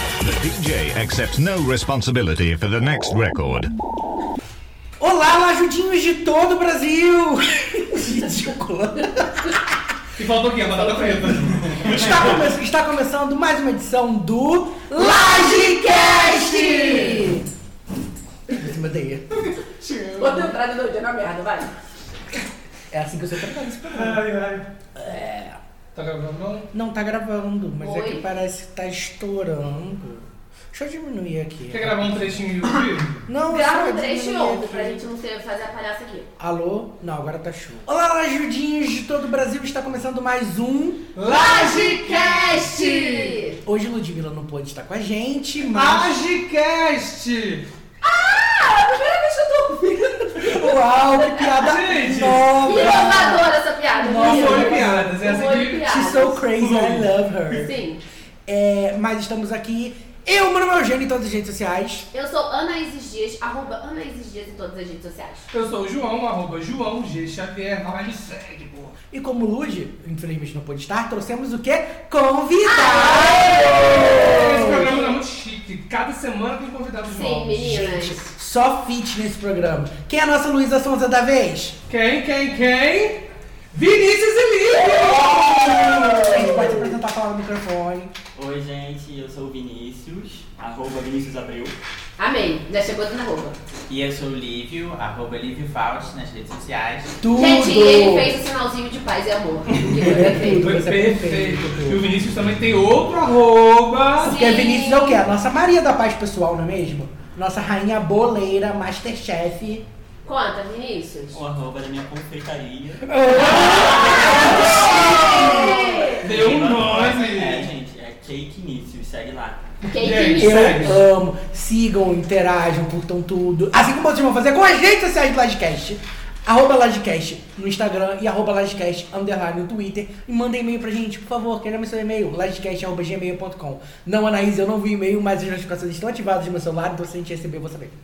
The DJ accepts no responsibility for the next record. Olá, lajudinhos de todo o Brasil! Ridículo. E faltou o quê? A batata frita. Está, come- está começando mais uma edição do LajeCast! Você me odeia. Vou tentar de novo, na merda, vai. É assim que eu sou tratado nesse programa. Ai, ai. Tá gravando não? Não, tá gravando, mas é Oi? que parece que tá estourando. Deixa eu diminuir aqui. Quer gravar um trechinho do vídeo? Não, Grava só um trecho e diminuir outro aqui. pra gente não ter, fazer a palhaça aqui. Alô? Não, agora tá show. Olá, lajudinhos de todo o Brasil! Está começando mais um... LajeCast! Hoje Ludmilla não pôde estar com a gente, mas... LajeCast! Ah, a primeira vez que eu tô ouvindo. Uau, que piada Gente! nova! Inovadora essa piada. Nossa, Não menino. foi piadas, é Humor assim e que... piada. She's so crazy, I love her. Sim. É, mas estamos aqui, eu, meu nome é Eugênio, em todas as redes sociais. Eu sou Ana Isis Dias, arroba Ana Isis Dias em todas as redes sociais. Eu sou o João, arroba João G. Xavier. Vai lá, me segue, pô. E como o Lude, infelizmente não pôde estar, trouxemos o quê? Convidados! Esse programa tá muito chique. Cada semana tem um convidados Sim, novos. meninas. Só fit nesse programa. Quem é a nossa Luísa Sonza da vez? Quem, quem, quem? Vinícius e A gente pode se apresentar falar no microfone. Oi, gente, eu sou o Vinícius, arroba Vinícius Abreu. Amém. Já chegou dando roupa. E eu sou o Lívio, arroba Lívio Faust nas redes sociais. Tudo! Gente, e ele fez o sinalzinho de paz e amor. Que foi perfeito. Foi Você é perfeito. perfeito. E o Vinícius também tem outro arroba. assim. Porque a Vinícius é o quê? A nossa Maria da Paz Pessoal, não é mesmo? Nossa rainha boleira, masterchef. Conta, Vinícius. O arroba da minha confeitaria. Deu um É, nome. gente, é Cake Inícios, segue lá. Quem Gente, que Eu isso? Segue. amo. Sigam, interajam, curtam tudo. Assim como vocês vão fazer com as redes sociais do é Lajcast. Arroba Lajcast no Instagram e arroba Lajcast underline no Twitter. E manda e-mail pra gente, por favor. Queremos seu e-mail. Lajcast.gmail.com Não, Anaís, eu não vi o e-mail, mas as notificações estão ativadas no meu celular. Então se a gente receber, eu vou saber.